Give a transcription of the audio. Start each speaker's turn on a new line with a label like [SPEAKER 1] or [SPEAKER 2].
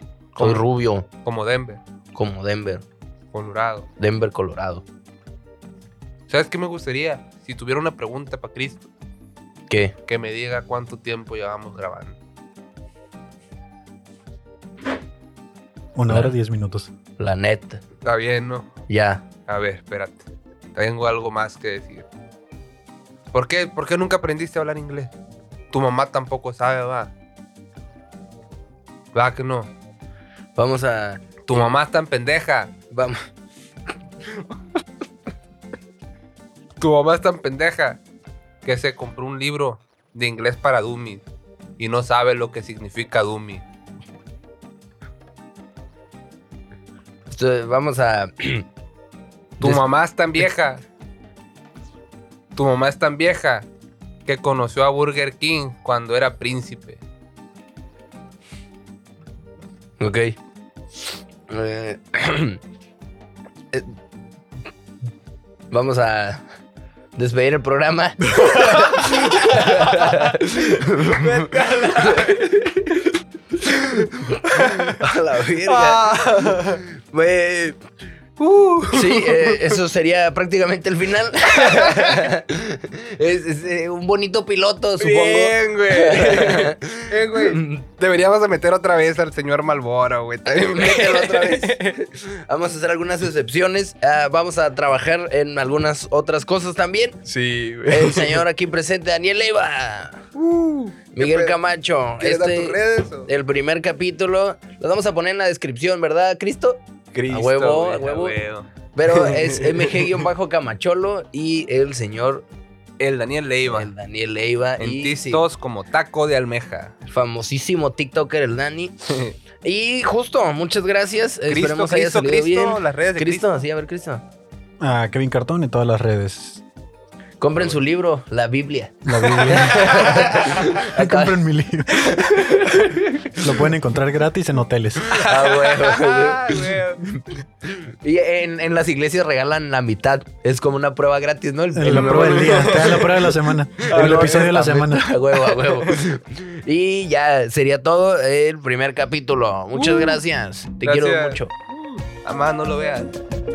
[SPEAKER 1] Soy
[SPEAKER 2] ¿Cómo?
[SPEAKER 1] rubio,
[SPEAKER 2] Como Denver,
[SPEAKER 1] como Denver.
[SPEAKER 2] colorado.
[SPEAKER 1] Denver, Colorado.
[SPEAKER 2] ¿Sabes qué me gustaría? Si tuviera una pregunta para Cristo,
[SPEAKER 1] ¿Qué?
[SPEAKER 2] que me diga cuánto tiempo llevamos grabando.
[SPEAKER 3] Una
[SPEAKER 1] Claro.
[SPEAKER 3] hora diez minutos.
[SPEAKER 1] La neta.
[SPEAKER 2] Está bien, ¿no?
[SPEAKER 1] Ya.
[SPEAKER 2] A ver, espérate. Tengo algo más que decir. ¿Por qué, ¿Por qué nunca aprendiste a hablar inglés? Tu mamá tampoco sabe, va. Va que no.
[SPEAKER 1] Vamos a.
[SPEAKER 2] Tu mamá es tan pendeja.
[SPEAKER 1] Vamos.
[SPEAKER 2] Tu mamá es tan pendeja que se compró un libro de inglés para dummies y no sabe lo que significa dummy.
[SPEAKER 1] esto- este, Vamos a.
[SPEAKER 2] Tu
[SPEAKER 1] Des-
[SPEAKER 2] mamá es tan vieja. Tu mamá es tan vieja que conoció a Burger King cuando era príncipe.
[SPEAKER 1] Ok. Eh, eh, Vamos a despedir el programa. a la verga. Güey. Sí, eh, eso sería prácticamente el final. es, es, eh, un bonito piloto, supongo.
[SPEAKER 2] Bien, güey. Eh, güey. Deberíamos de meter otra vez al señor Malboro, güey. También mételo otra vez.
[SPEAKER 1] Vamos a hacer algunas excepciones. ah, vamos a trabajar en algunas otras cosas también.
[SPEAKER 2] Sí, güey.
[SPEAKER 1] El señor aquí presente, Daniel Leiva. Miguel
[SPEAKER 2] pedo?
[SPEAKER 1] Camacho.
[SPEAKER 2] Uh, ¿Quieres dar tus
[SPEAKER 1] Este,
[SPEAKER 2] redes o?
[SPEAKER 1] el primer capítulo. Los vamos a poner en la descripción, ¿verdad, Cristo?
[SPEAKER 2] Cristo,
[SPEAKER 1] a huevo,
[SPEAKER 2] güey,
[SPEAKER 1] a huevo. Pero es MG-Camacholo y el señor
[SPEAKER 2] El Daniel Leiva.
[SPEAKER 1] el Daniel Leiva.
[SPEAKER 2] en
[SPEAKER 1] y sí,
[SPEAKER 2] tistos como taco de almeja.
[SPEAKER 1] famosísimo TikToker, el Dani. Y justo, muchas gracias.
[SPEAKER 2] Cristo,
[SPEAKER 1] Esperemos haya
[SPEAKER 2] Cristo,
[SPEAKER 1] salido
[SPEAKER 2] Cristo.
[SPEAKER 1] bien.
[SPEAKER 2] Las redes de Cristo.
[SPEAKER 1] Cristo, sí, a ver, Cristo.
[SPEAKER 3] A Kevin Cartón en todas las redes.
[SPEAKER 1] Compren su libro, La Biblia.
[SPEAKER 3] La Biblia.
[SPEAKER 1] Acá.
[SPEAKER 3] Compren mi libro. Lo pueden encontrar gratis en hoteles.
[SPEAKER 1] Ah,
[SPEAKER 2] Ah, güey.
[SPEAKER 1] Y en, en las iglesias regalan la mitad. Es como una prueba gratis, ¿no? El, Ah,
[SPEAKER 3] En la prueba del día. Ah, te dan la prueba de la semana. El episodio de la semana.
[SPEAKER 1] A huevo, a huevo. Y ya sería todo el primer capítulo. Muchas gracias. Te quiero
[SPEAKER 2] gracias.
[SPEAKER 1] mucho.
[SPEAKER 2] Amá, no lo veas.